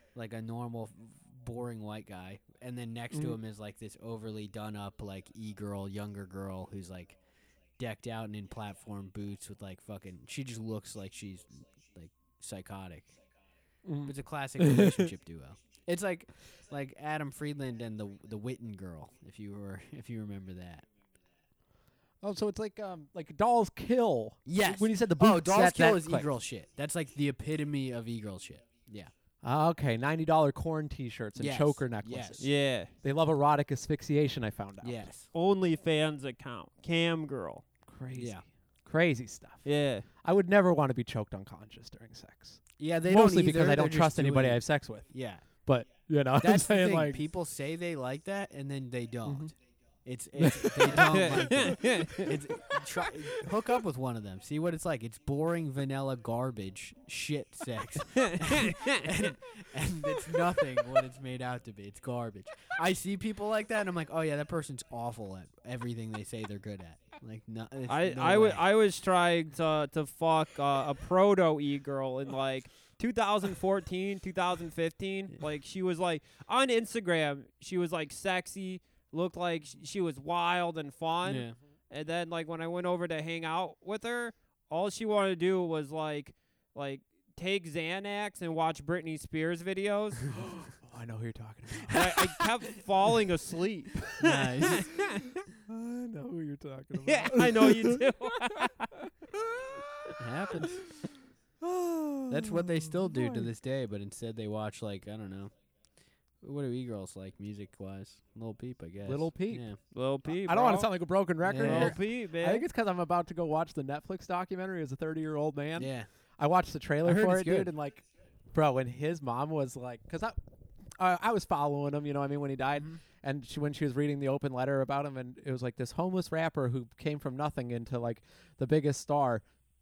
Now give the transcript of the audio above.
like a normal, boring white guy, and then next to Mhm. him is like this overly done-up, like e-girl, younger girl who's like, decked out and in platform boots with like fucking. She just looks like she's like psychotic. Mm. It's a classic relationship duo. It's like, like Adam Friedland and the the Witten girl, if you were if you remember that. oh, so it's like um like dolls kill. Yes. When you said the boots, Oh, Dolls that, Kill that is clicked. e-girl shit. That's like the epitome of e-girl shit. Yeah. Ah, Okay, ninety dollar corn T-shirts and Yes, choker yes. necklaces. Yeah. They love erotic asphyxiation. I found out. Yes. OnlyFans account. Cam girl. crazy, Yeah. crazy stuff. Yeah. I would never want to be choked unconscious during sex. Yeah, they Mostly don't because either, I they're don't just trust anybody I doing have it. sex with. Yeah, But you know, I'm that's the saying thing. like Mm-hmm. People say they like that, and then they don't. It's, it's they don't like it. It's, try, hook up with one of them. See what it's like. It's boring vanilla garbage shit sex, and, and it's nothing what it's made out to be. It's garbage. I see people like that, and I'm like, oh yeah, that person's awful at everything they say they're good at. Like no, it's I no I, wa- way. I was trying to to fuck uh, a proto e girl in like 2014, 2015. Like she was like on Instagram, she was like sexy, looked like sh- she was wild and fun. Yeah. And then like when I went over to hang out with her, all she wanted to do was like like take Xanax and watch Britney Spears videos. Oh, I know who you're talking about. I, I kept falling asleep. Nice. I know who you're talking about. yeah, I know you do. It happens. That's what they still do to this day, but instead they watch like I don't know. What do e girls like music wise? Little Peep, I guess. Little Peep. Yeah. Little P. I don't want bro. to sound like a broken record. Yeah. Little here. Well, P, man. I think it's because I'm about to go watch the Netflix documentary as a 30 year old man. Yeah. I watched the trailer I heard for it's it, dude, good. and like, bro, when his mom was like, because I, uh, I was following him, you know, what I mean, when he died, and she, when she was reading the open letter about him, and it was like this homeless rapper who came from nothing into like the biggest star.